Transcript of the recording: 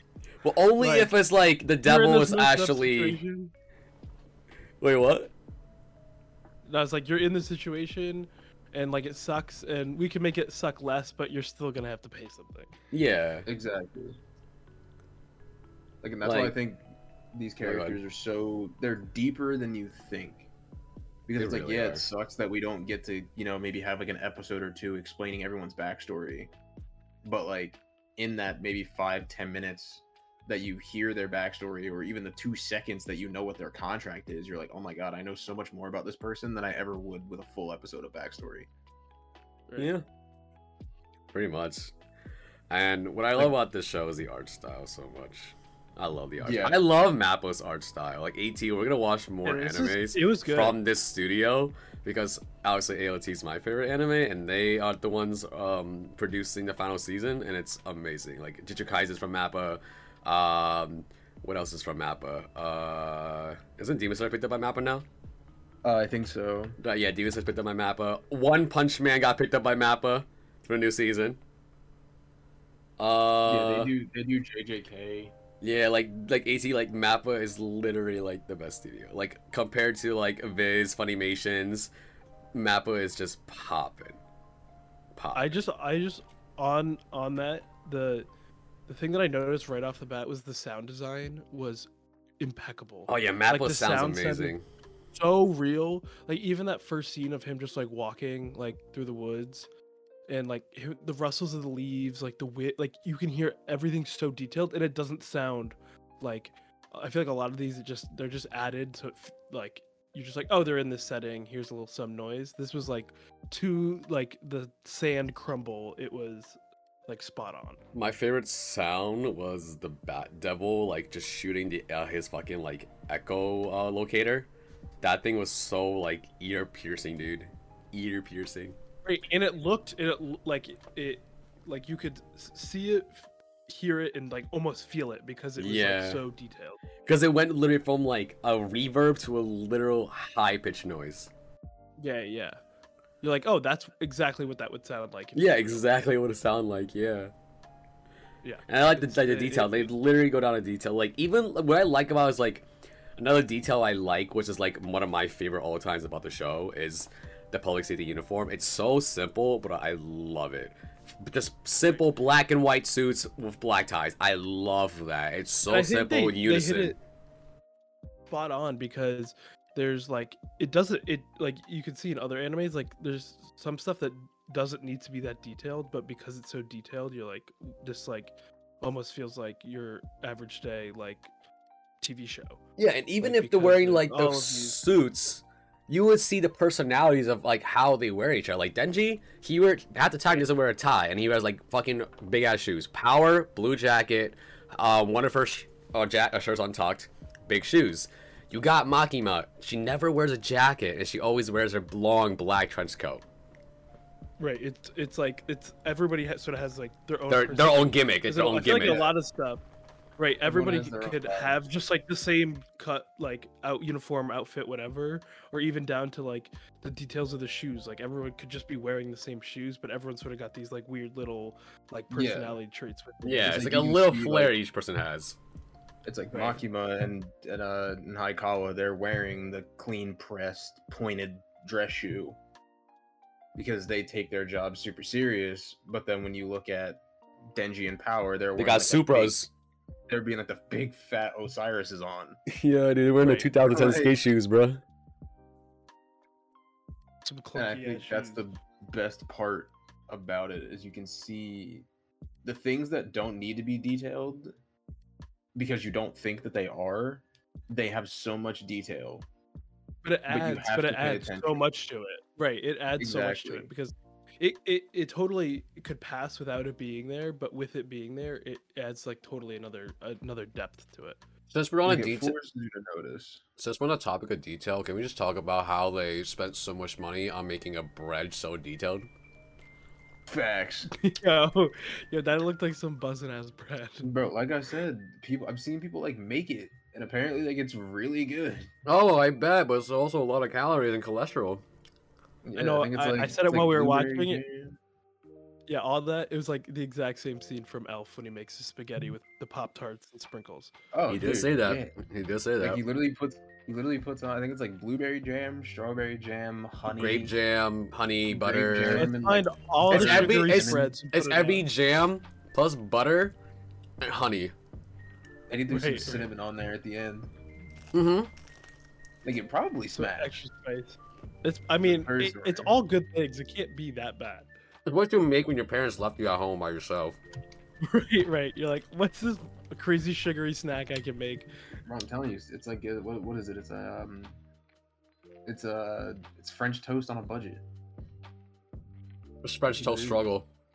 But only Like, if it's like the devil this was actually. Wait, what? No, it's like you're in the situation and like it sucks and we can make it suck less, but you're still gonna have to pay something. Yeah. Exactly. Like, and that's why I think these Oh characters are so they're deeper than you think. Because They it's like, really yeah, are. it sucks that we don't get to, you know, maybe have like an episode or two explaining everyone's backstory. But like in that maybe five, ten minutes that you hear their backstory, or even the two seconds that you know what their contract is, you're like, oh my god, I know so much more about this person than I ever would with a full episode of backstory. Right? Yeah. Pretty much. And what I love about this show is the art style so much. I love the art. Yeah. I love Mappa's art style. Like AT, we're gonna watch more Yeah, animes is- it was good. from this studio because obviously AOT is my favorite anime, and they are the ones um, producing the final season, and it's amazing. Like Jujutsu Kaisen is from Mappa. Um, what else is from Mappa? Uh, isn't Demon Slayer picked up by Mappa now? Uh, I think so. Uh, yeah, Demon Slayer picked up by Mappa. One Punch Man got picked up by Mappa for a new season. Uh, yeah, they do. They do JJK. Yeah, like like AT like Mappa is literally like the best studio. Like compared to like Viz, Funimations, Mappa is just popping. Pop. I just I just on on that the the thing that I noticed right off the bat was the sound design was impeccable. oh yeah, Mappa like, sounds sound amazing. so real. Like even that first scene of him just like walking like through the woods, and like the rustles of the leaves, like the wind, like you can hear everything so detailed, and it doesn't sound like I feel like a lot of these are just they're just added to like you're just like oh they're in this setting. Here's a little some noise. This was like to like the sand crumble. It was like spot on. My favorite sound was the Bat Devil, like just shooting the uh, his fucking like echo uh, locator. That thing was so like ear piercing, dude. Ear piercing. Right, and it looked it like it like you could see it, hear it, and like almost feel it because it was Yeah. like so detailed. Because it went literally from like a reverb to a literal high pitched noise. Yeah, yeah. You're like, oh, that's exactly what that would sound like. Yeah, exactly what it sounded like. Yeah. Yeah. And I like the, like, the detail. They literally go down to detail. Like even what I like about it is like another detail I like, which is like one of my favorite all times about the show, is the public safety uniform. It's so simple, but I love it. Just simple black and white suits with black ties. I love that. It's so I simple they- in they hit it spot on because there's like it doesn't it like you can see in other animes like there's some stuff that doesn't need to be that detailed but because it's so detailed you're like just like almost feels like your average day like tv show Yeah, and even like, if they're wearing like all the these- suits, you would see the personalities of like how they wear each other. Like Denji, he wear at the time he doesn't wear a tie, and he wears like fucking big ass shoes. Power, blue jacket, um, one of her sh- uh, ja- uh, shirts untucked, big shoes. You got Makima. She never wears a jacket, and she always wears her long black trench coat. right it's it's like it's everybody has, sort of has like their own Their their own gimmick. It's their I own feel gimmick. like a lot of stuff right everybody has could have just like the same cut like out uniform outfit whatever or even down to like the details of the shoes like everyone could just be wearing the same shoes but everyone sort of got these like weird little like Yeah. personality traits with them. yeah, It's it's like like a little see, flair like- each person has. It's like Right. Makima and and uh and Hayakawa, they're wearing the clean pressed pointed dress shoe because they take their job super serious. But then when you look at Denji and Power, they're They got like, a big- Supras. They're being like the big fat Osiris is on. Yeah, dude, they're wearing Right. the 2010 Right. skate shoes, bro. some And I think ass that's the best part about it is you can see the things that don't need to be detailed because you don't think that they are. They have so much detail. but it adds have but it pay adds so much to it right it adds so much to it because it, it it totally could pass without it being there but with it being there it adds like totally another another depth to it Since we're on a detail, to notice. since we're on the topic of detail, can we just talk about how they spent so much money on making a bread so detailed? Facts. yo yo that looked like some buzzing ass bread Bro, like I said, people I've seen people like make it and apparently like it's really good. Oh, I bet, but it's also a lot of calories and cholesterol. Yeah, know, think it's I- I like- said it it's while we were blueberry watching it. yeah all that it was like the exact same scene from elf when he makes his spaghetti with the pop tarts and sprinkles Oh, he did dude, say that. yeah. He did say that. Like he literally puts he literally puts on I think it's like blueberry jam, strawberry jam, honey, Grape jam, honey, Grape butter. jam. let's and, find like, all It's the every- sugary it's- spreads and It's put every jam plus butter and honey. And he threw some Right. cinnamon on there at the end. Mm-hmm. Like it probably So smashed. extra spice it's i mean it, it's all good things it can't be that bad It's what you make when your parents left you at home by yourself. right right you're like what's this crazy sugary snack i can make Bro, I'm telling you, it's like uh, what, what is it? It's um, it's a, it's French toast on a budget. It's French toast Dude. struggle.